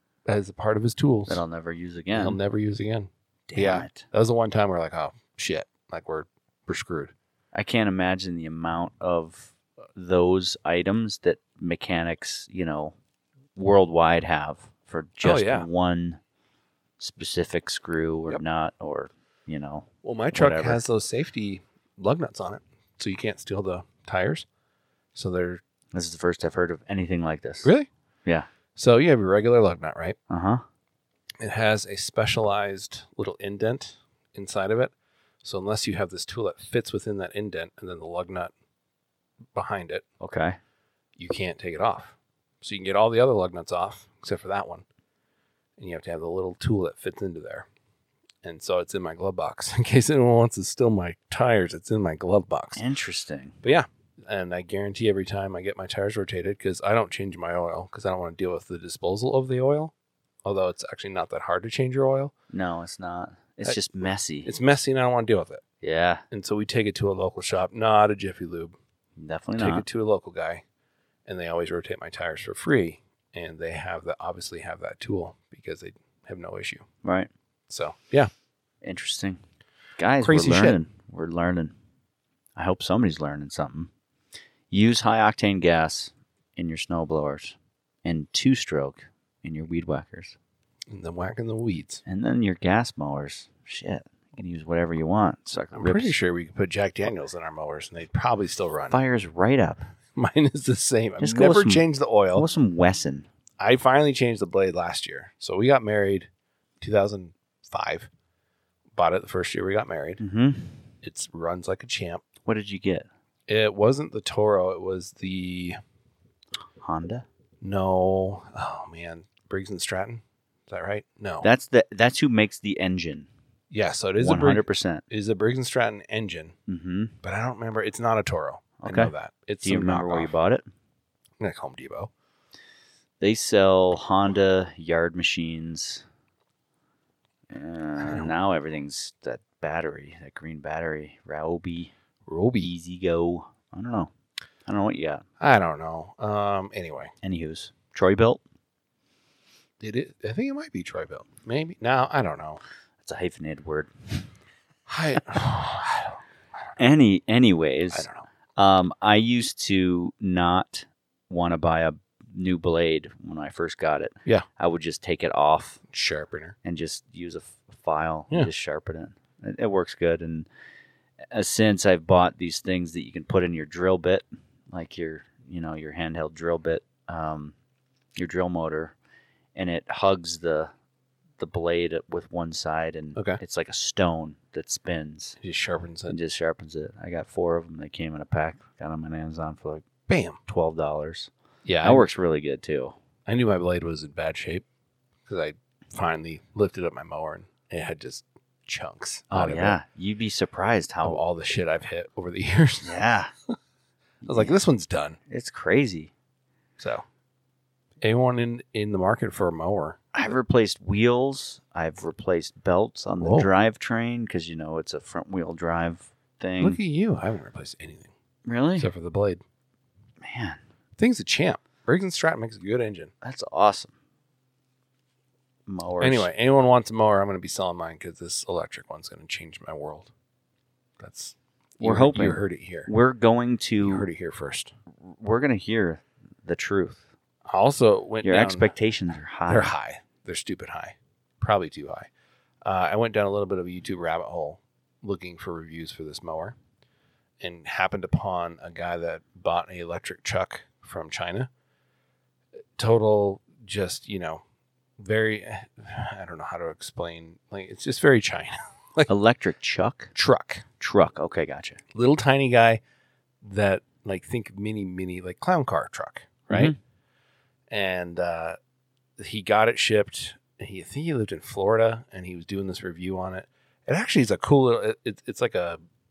as a part of his tools That I'll never use he'll again. never use again. Damn yeah. it! That was the one time we are like, oh, shit. Like we're we're screwed. I can't imagine the amount of those items that mechanics, you know, worldwide have for just Oh, yeah. one specific screw or Yep. nut or, you know, Well, my truck Whatever. has those safety lug nuts on it, so you can't steal the tires. So they're this is the first I've heard of anything like this. really Yeah. So you have your regular lug nut, right? Uh huh. It has a specialized little indent inside of it. So unless you have this tool that fits within that indent and then the lug nut behind it, Okay. you can't take it off. So you can get all the other lug nuts off except for that one. And you have to have the little tool that fits into there. And so it's in my glove box. In case anyone wants to steal my tires, it's in my glove box. Interesting. But yeah, and I guarantee every time I get my tires rotated because I don't change my oil because I don't want to deal with the disposal of the oil. Although it's actually not that hard to change your oil, No, it's not. It's I- just messy. Uh, it's messy and I don't want to deal with it. yeah, And so we take it to a local shop, not a Jiffy Lube. definitely take not. it to a local guy, and they always rotate my tires for free. And they have that obviously have that tool because they have no issue. right. So yeah, Interesting. Guys, Crazy we're shit. learning. We're learning. I hope somebody's learning something. Use high octane gas in your snow blowers and two stroke in your weed whackers. and then whacking the weeds. And then your gas mowers. Shit. You can use whatever you want. Sucker I'm rips pretty sure we could put Jack Daniels in our mowers and they'd probably still run. fires right up. Mine is the same. I've Just go with never some- changed the Go oil. with some Wesson. I finally changed the blade last year. So we got married 2005. Bought it the first year we got married. hmm It runs like a champ. What did you get? It wasn't the Toro, it was the Honda? no. Oh man, Briggs and Stratton. Is that right? No. That's the that's who makes the engine. yeah, so it is a One Briggs hundred percent. is a Briggs and Stratton engine, Mm-hmm. but I don't remember. It's not a Toro. I Okay. know that. It's Do you some remember where you knockoff. bought it? Like Home Depot. They sell Honda yard machines. Uh, don't- now everything's that battery, that green battery, E Raobi, Roby. Easy Go. I don't know. I don't know what you got. I don't know. Um. Anyway, Anywho's, Troy built. it is, I think it might be Troy built. Maybe. No, I don't know. That's a hyphenated word. I, I don't- Any, I anyways, don't know. um, I used to not want to buy a new blade when I first got it. Yeah. I would just take it off Sharpener. and just use a f- file Yeah. and just sharpen it. it. It works good. And uh, since I've bought these things that you can put in your drill bit, like your you know your handheld drill bit, um, your drill motor, and it hugs the the blade with one side, and Okay. it's like a stone that spins It just sharpens and it. just sharpens it. I got four of them. They came in a pack. Got them on Amazon for like Bam. twelve dollars. Yeah. That I, works really good too. I knew my blade was in bad shape because I finally lifted up my mower and it had just chunks. Oh out of it yeah, you'd be surprised Of how. all the shit I've hit over the years. Yeah, I was like, this one's done. it's crazy. So, anyone in in the market for a mower? I've replaced wheels. I've replaced belts on the Whoa. drivetrain because you know it's a front wheel drive thing. Look at you! I haven't replaced anything really, except for the blade. man, Thing's a champ. Briggs and Stratton makes a good engine. that's awesome. Mowers. Anyway, anyone wants a mower? I'm going to be selling mine because this electric one's going to change my world. That's We're you- hoping. you heard it here. we're going You heard to it here first. we're going to hear the truth. I also went Your down, expectations are high. They're high. They're stupid high. Probably too high. Uh, I went down a little bit of a YouTube rabbit hole looking for reviews for this mower, and happened upon a guy that bought an electric chuck from China. Total, just you know, very. I don't know how to explain. Like it's just very China Electric chuck truck. truck. Okay, gotcha. little tiny guy that like think mini mini like clown car truck right and uh, he got it shipped he I think he lived in florida and he was doing this review on it it actually is a cool little it, it's- it's like a